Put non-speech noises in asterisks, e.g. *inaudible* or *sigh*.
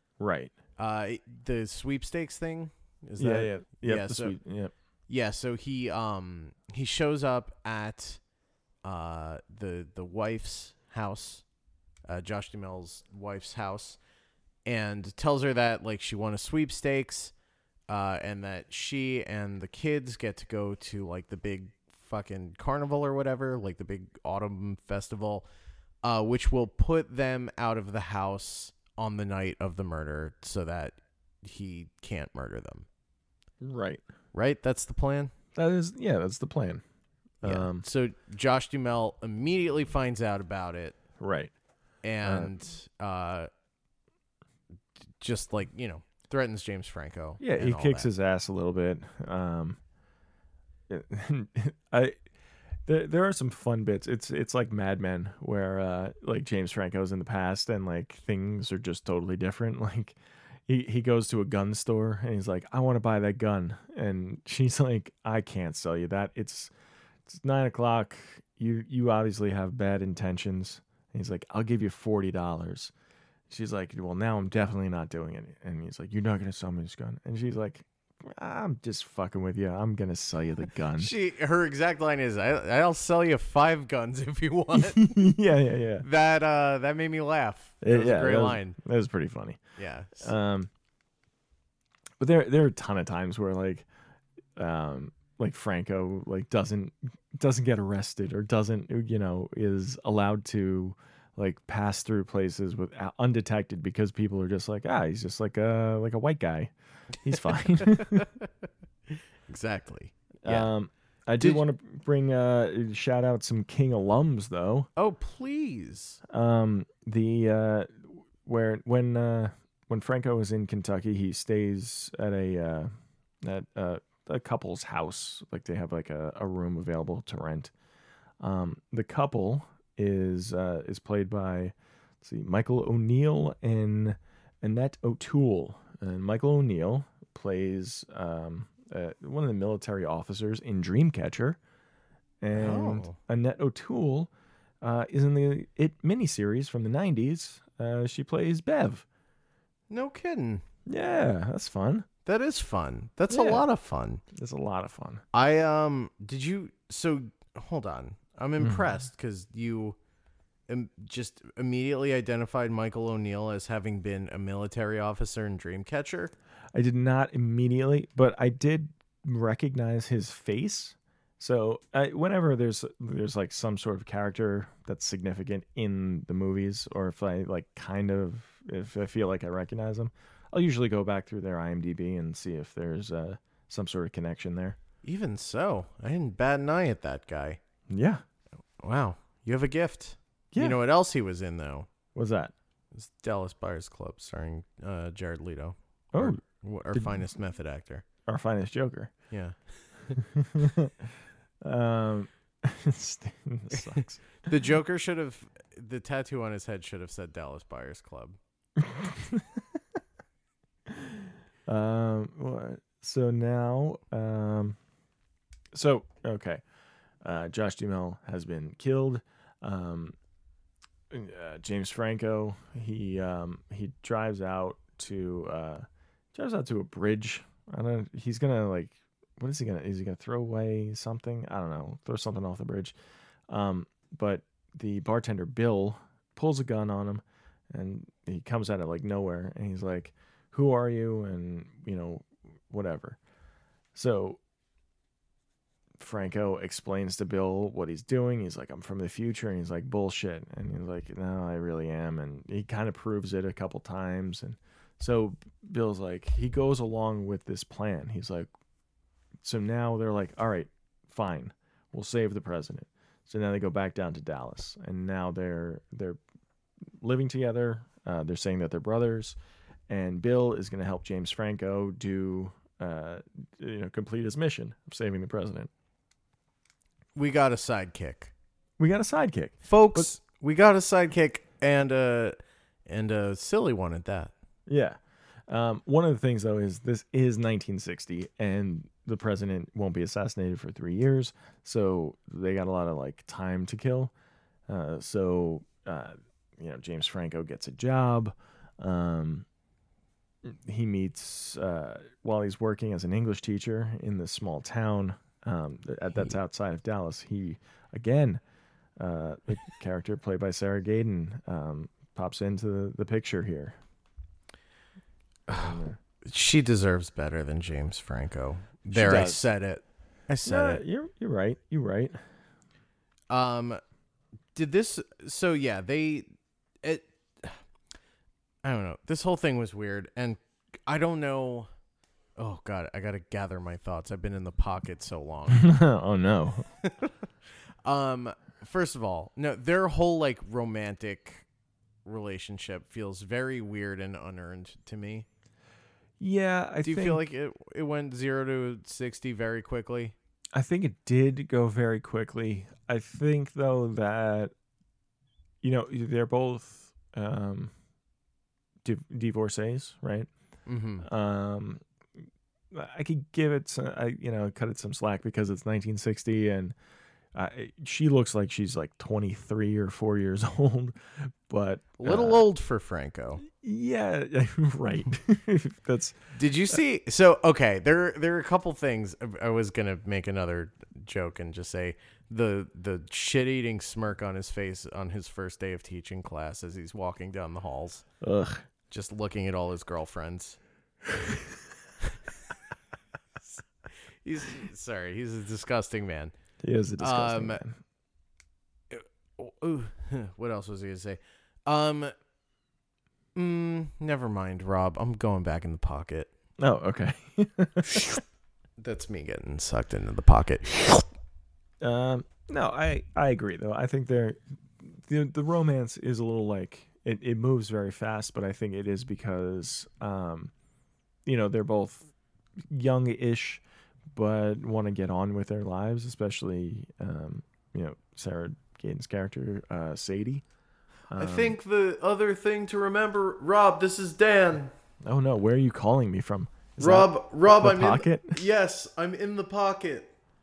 Right. Uh the sweepstakes thing is yeah, that yeah. Yep, yeah, the so- sweet- yep. yeah, so he um he shows up at uh the the wife's house, uh Josh Duhamel's wife's house, and tells her that like she won a sweepstakes, uh, and that she and the kids get to go to like the big fucking carnival or whatever, like the big autumn festival, uh, which will put them out of the house on the night of the murder so that he can't murder them. Right. Right? That's the plan? That is yeah, that's the plan. Yeah. Um so Josh Dumel immediately finds out about it right. and uh, just like, you know, threatens James Franco. Yeah, and he all kicks that. his ass a little bit. Um, *laughs* I there there are some fun bits. It's it's like Mad Men where uh, like James Franco's in the past and like things are just totally different. *laughs* Like he he goes to a gun store and he's like, I want to buy that gun, and she's like, I can't sell you that. It's it's nine o'clock. You you obviously have bad intentions. And he's like, I'll give you forty dollars. She's like, well, now I'm definitely not doing it. And he's like, you're not gonna sell me this gun. And she's like, I'm just fucking with you. I'm gonna sell you the *laughs* gun. She, her exact line is, I, I'll sell you five guns if you want. *laughs* *laughs* yeah, yeah, yeah. that uh, that made me laugh. That was yeah, a great that was- line. That was pretty funny. Yeah. S- Um, but there there are a ton of times where like, um, like Franco like doesn't doesn't get arrested or doesn't you know is allowed to like pass through places with uh, undetected because people are just like ah he's just like a like a white guy, *laughs* he's fine. *laughs* *laughs* exactly. Yeah. Um, I do Did- want to bring uh shout out some King alums though. oh, please. Um, the uh, where when uh, when Franco is in Kentucky, he stays at a uh, at uh, a couple's house. Like they have like a, a room available to rent. Um, the couple is uh, is played by let's see Michael O'Neill and Annette O'Toole. And Michael O'Neill plays um, uh, one of the military officers in Dreamcatcher, and Oh. Annette O'Toole uh, is in the It miniseries from the 90s. Uh, she plays Bev. No kidding. Yeah, that's fun. That is fun. That's a Yeah. lot of fun. It's a lot of fun. I um did you so hold on. I'm Mm-hmm. impressed cuz you im- just immediately identified Michael O'Neill as having been a military officer in Dreamcatcher. I did not immediately, but I did recognize his face. So I, whenever there's there's like some sort of character that's significant in the movies, or if I like kind of if I feel like I recognize them, I'll usually go back through their IMDb and see if there's uh, some sort of connection there. Even so, I didn't bat an eye at that guy. Yeah, Wow, you have a gift. Yeah. You know what else he was in though? what's that? It's Dallas Buyers Club starring uh, Jared Leto, Oh, wh- our Did- finest method actor. our finest Joker. *laughs* Yeah. um, *laughs* Stan, this sucks. The Joker should have the tattoo on his head should have said Dallas Buyers Club. um, what- so now, um, so okay, uh, Josh Duhamel has been killed. Um, uh, James Franco he um he drives out to uh drives out to a bridge. I don't. He's gonna like. What is he gonna? Is he gonna throw away something? I don't know. Throw something off the bridge. Um, but the bartender Bill pulls a gun on him, and he comes out of like nowhere, and he's like, "Who are you?" And you know, whatever. So Franco explains to Bill what he's doing. He's like, "I'm from the future," and he's like, "Bullshit," and he's like, "No, I really am." And he kind of proves it a couple times, and so Bill's like, he goes along with this plan. He's like, so now they're like, all right, fine, we'll save the president. So now they go back down to Dallas, and now they're they're living together. Uh, they're saying that they're brothers, and Bill is going to help James Franco do uh, you know complete his mission of saving the president. We got a sidekick. We got a sidekick. Folks, we got a sidekick and uh and uh silly one at that. Yeah. Um, one of the things though is this is 1960, and the president won't be assassinated for three years, so they got a lot of like time to kill. Uh, so uh, you know, James Franco gets a job. Um, he meets uh, while he's working as an English teacher in this small town um, th- that's outside of Dallas. He again, uh, the *laughs* character played by Sarah Gaydon, um, pops into the, the picture here. uh, She deserves better than James Franco. There I does. said it. I said No, it. you're you're right. You're *laughs* right. Um, did this? So yeah, they. It. I don't know. This whole thing was weird, and I don't know. Oh God, I gotta gather my thoughts. I've been in the pocket so *laughs* long. oh no. um, first of all, no, their whole like romantic relationship feels very weird and unearned to me. Yeah, I Do you think, feel like it? It went zero to sixty very quickly. I think it did go very quickly. I think though that you know they're both um, di- divorcees, right? Mm-hmm. Um, I could give it, some, I you know, cut it some slack because it's 1960 and. Uh, she looks like she's like 23 or 4 years *laughs* old but Little uh, old for Franco. yeah *laughs* right that's Did you see? So okay, there there are a couple things. I- I was gonna make another joke and just say the the shit eating smirk on his face on his first day of teaching class as he's walking down the halls, ugh just looking at all his *laughs* girlfriends. he's sorry. He's a disgusting man. He is a disgusting Um, man. Oh, Ooh, *laughs* what else was he gonna say? Um, mm, never mind, Rob. I'm going back in the pocket. Oh, okay. *laughs* That's me getting sucked into the pocket. um, no, I I agree though. I think they're the the romance is a little like it, it moves very fast, but I think it is because um, you know, they're both young-ish, but want to get on with their lives, especially um, you know, Sarah Gaten's character, uh, Sadie. Um, I think the other thing to remember, Rob, this is Dan. Oh no, where are you calling me from? Is that- Rob, Rob, the I'm pocket? in. *laughs* Yes, I'm in the pocket.